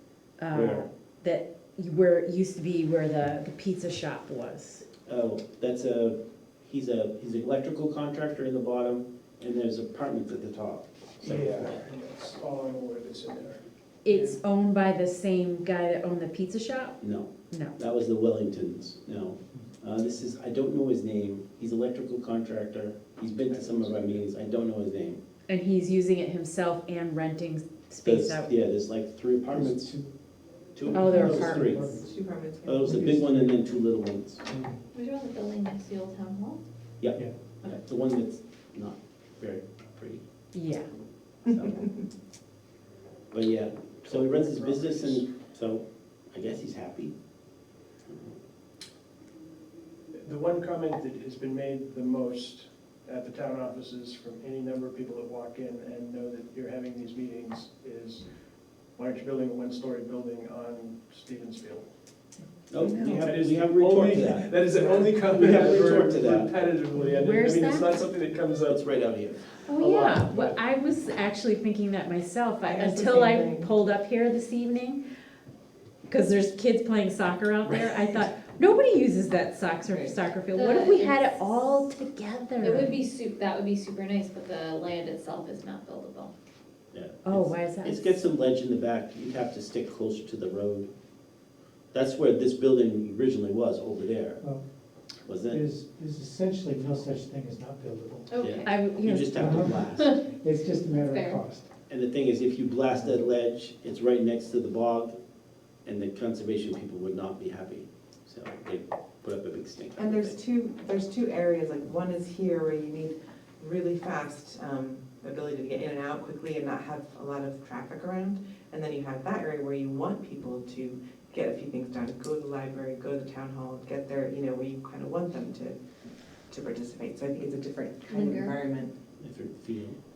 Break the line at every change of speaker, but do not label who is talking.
uh,
Where?
That, you- where, it used to be where the, the pizza shop was.
Oh, that's a, he's a, he's an electrical contractor in the bottom, and there's apartments at the top. So-
That's all I'm aware that's in there.
It's owned by the same guy that owned the pizza shop?
No,
No,
that was the Wellingtons, no. Uh, this is, I don't know his name, he's electrical contractor, he's been to some of our meetings, I don't know his name.
and he's using it himself and renting
There's,
space out.
yeah, there's like three apartments,
Two-
two.
Oh, there are
no, there's three.
apartments.
Two permits. yeah.
Oh, there was a big one and then two little ones.
Was you on the building next to the old town hall?
Yeah, Uh, The one that's not very pretty.
Yeah,
so. But yeah, so he runs his business and so I guess he's happy.
The one comment that has been made the most at the town offices from any number of people that walk in and know that you're having these meetings is, why aren't you building a one-story building on Stevens Field?
Oh, we
No.
have,
That is
we have a
the
retort
only-
to that.
That is the only comment
We have
I've
retort
heard
to that.
repetitively, and I
Where's
mean, it's
that?
not something that comes up.
That's right out here.
A
oh
lot,
yeah, well,
but-
I was actually thinking that myself, I-
I asked the
until
same
I
thing.
pulled up here this evening, because there's kids playing soccer out there, I thought, nobody uses that soccer,
Right.
soccer field, what if we had it all together?
It would be su, that would be super nice, but the land itself is not buildable.
Yeah.
Oh,
It's-
why is that?
It's got some ledge in the back, you'd have to stick closer to the road. That's where this building originally was, over there,
Well,
wasn't it?
Um, There's, there's essentially no such thing as not buildable.
Okay.
I,
You
you know,
just have to
Uh-huh.
blast.
It's just a matter
Fair.
of cost.
And the thing is, if you blast that ledge, it's right next to the bog, and the conservation people would not be happy. So they put up a big stink.
And there's two, there's two areas, like one is here where you need really fast um, ability to get in and out quickly and not have a lot of traffic around. And then you have that area where you want people to get a few things done, go to the library, go to the town hall, get there, you know, where you kind of want them to, to participate. So I think it's a different kind of
Linger.
environment.
If they're feeding.